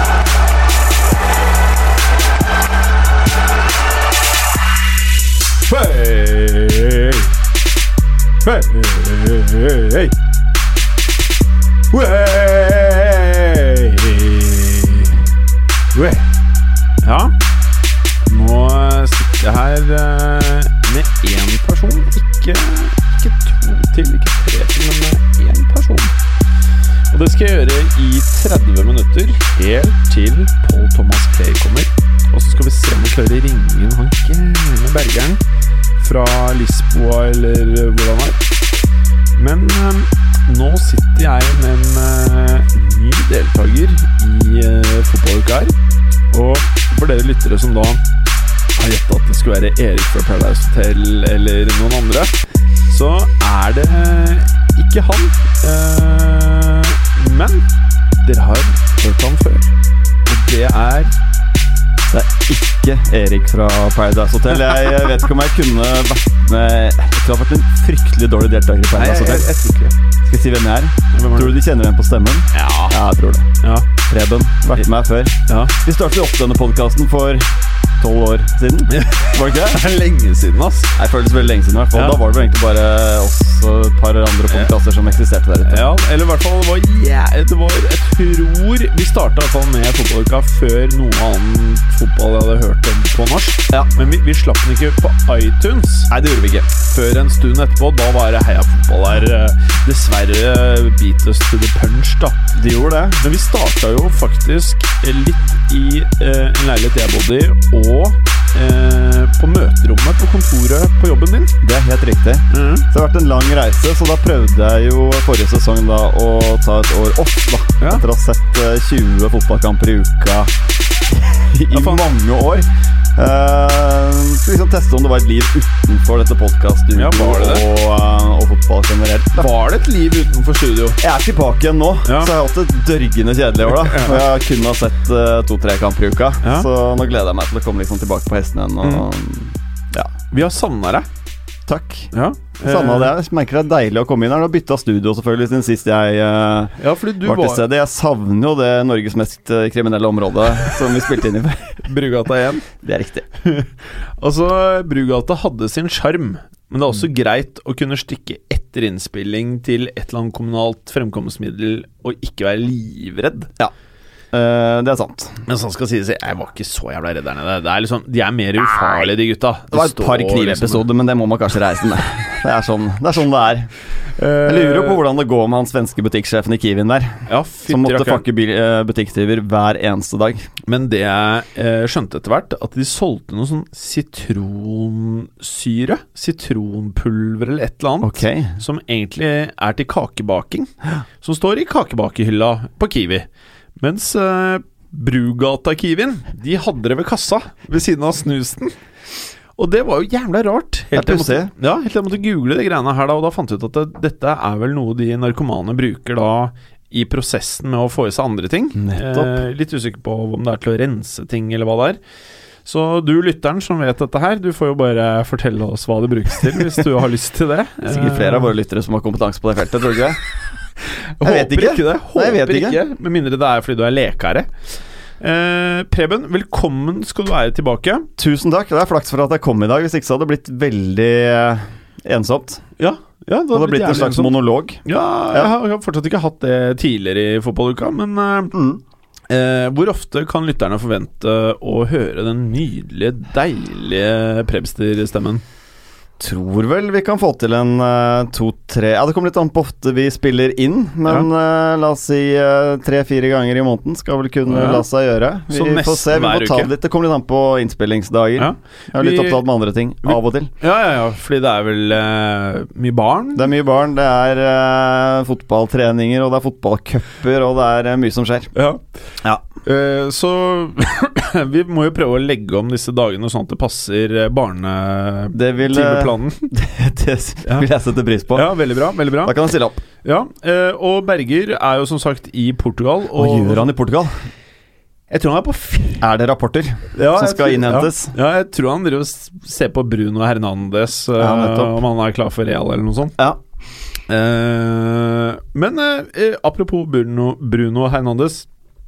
Hey. Hey. Hey. Wey. Wey. Ja, nå sitter jeg her eh, med én person. Ikke, ikke to til, ikke tre til, men med én person. Og det skal jeg gjøre i 30 minutter, helt til Paul Thomas Clay kommer. Og så skal vi se om vi klarer å ringe inn han gærne bergeren fra Lisboa, eller eh, hvor han er. Men eh, nå sitter jeg med en eh, ny deltaker i eh, fotballuka her. Og for dere lyttere som da har gjetta at det skulle være Erik fra Paradise Hotel eller noen andre, så er det ikke han. Eh, Men dere har hørt han før. Og det er Det er ikke Erik fra Paradise Hotel. Jeg eh, vet ikke om jeg kunne vært med Jeg tror jeg har vært en fryktelig dårlig deltaker i Paradise Hotel. tror ikke det. Skal jeg si hvem jeg er? Hvem er Tror du de kjenner igjen på stemmen? Ja. Ja, jeg tror det. Ja. Preben. Vært med her før. ja. Vi startet jo opp denne podkasten for tolv år siden. Var det ikke det? Det er lenge siden, ass. Nei, Det føles veldig lenge siden. i hvert fall Ja. Da var det vel egentlig bare oss og et par andre podkaster som eksisterte der ute. Ja, eller i hvert fall det var, jæ- det var Jeg tror vi starta med fotballuka før noe annen fotball jeg hadde hørt om på norsk. Ja. Men vi, vi slapp den ikke på iTunes. Nei, det gjorde vi ikke. Før en stund etterpå. Da var det Heia fotball her. eh, Dessverre eh, beat us to the punch, da. De gjorde det. Men vi starta jo faktisk litt i eh, en leilighet jeg bodde i, og eh, på møterommet på kontoret på jobben din. Det er helt riktig. Mm. Så det har vært en lang reise, så da prøvde jeg jo forrige sesong da å ta et år off. da Ja. Etter å ha sett eh, 20 fotballkamper i uka i Ja, faen. mange år. Eh, Skulle liksom teste om det var et liv utenfor dette podkaststudioet Ja, var det det? og, eh, og fotball generelt. da. Var det et liv utenfor studio? Jeg er tilbake igjen nå, Ja. så jeg har hatt et dørgende kjedelig år. da Og jeg kun har sett eh, to-tre kamper i uka, Ja. Mm. så nå gleder jeg meg til å komme liksom tilbake på hesten igjen. Og, ja, Vi har savna deg. takk Ja. Samme av det. Jeg merker det er deilig å komme inn her. Nå bytta studio selvfølgelig siden sist jeg eh, Ja, fordi du var til var stede. Jeg savner jo det Norges mest eh, kriminelle området som vi spilte inn i. Brugata 1. Det er riktig. Altså, Brugata hadde sin sjarm, men det er Mm. også greit å kunne stikke etter innspilling til et eller annet kommunalt fremkomstmiddel og ikke være livredd. Eh, det er sant. Men sånn skal sies, jeg var ikke så jævla redd der nede. Det er liksom, de er mer ufarlige, de gutta. Det var et par liksom. knivepisoder, men det må man kanskje reise med. Det er sånn det er. Sånn det er. Jeg Eh, lurer jo på hvordan det går med han svenske butikksjefen i Kiwien der, ja, som måtte fytti rakkeren. fucke bil- eh, butikksdriver hver eneste dag. Men det jeg eh, skjønte etter hvert, at de solgte noe sånn sitronsyre. Sitronpulver eller et eller annet. Ok. Som egentlig er til kakebaking. Som står i kakebakehylla på Kiwi. Mens eh, Brugata-Kiwien, de hadde det ved kassa ved siden av snusen. Og det var jo jævla rart. Det er til jeg pussig. måtte, ja, helt til jeg måtte google de greiene her, da, og da fant jeg ut at det, dette er vel noe de narkomane bruker da i prosessen med å få i seg andre ting. Nettopp. Eh, litt usikker på om det er til å rense ting, eller hva det er. Så du lytteren som vet dette her, du får jo bare fortelle oss hva det brukes til, hvis du har lyst til det. Eh, Det er sikkert flere av våre lyttere som har kompetanse på det feltet, tror du ikke? det? Jeg Jeg vet håper ikke. ikke, det. Håper Nei, jeg vet ikke. Med mindre det er fordi du er lekare. Eh, Preben, velkommen skal du være tilbake. Tusen takk. Det er flaks for at jeg kom i dag, hvis ikke så hadde det blitt veldig eh, ensomt. Ja, ja Det hadde blitt en slags monolog. liksom. Ja, jeg har- jeg har fortsatt ikke hatt det tidligere i fotballuka, men eh, Mm. eh, hvor ofte kan lytterne forvente å høre den nydelige, deilige Prebster-stemmen? Tror vel vi kan få til en eh, to-tre Ja, det kommer litt an på ofte vi spiller inn, men eh, la oss si eh, tre-fire ganger i måneden skal vel kunne Ja. la seg gjøre. Vi Så nesten får se. Vi hver får ta uke. det litt. Det kommer litt an på innspillingsdager. Ja. Jeg er litt Vi- opptatt med andre ting vi- av og til. Ja, ja, ja, fordi det er vel eh, mye barn. Det er mye barn, det er eh, fotballtreninger, og det er fotballcuper, og det er eh, mye som skjer. Ja. Ja. Eh, så vi må jo prøve å legge om disse dagene sånn at det passer eh, barne... Det vil eh, planen. Det vil jeg sette pris på. Ja, veldig bra. veldig bra Da kan han stille opp. Ja, eh, Og Berger er jo som sagt i Portugal. Hva gjør han i Portugal? Jeg tror han er på f- Er det rapporter? Ja, Som jeg skal tror- innhentes? Ja, ja, jeg tror han driver og s- ser på Bruno Hernandez, eh, Ja, nettopp. om han er klar for Real eller noe sånt. Ja. Eh, men eh, apropos Bruno, Bruno Hernandez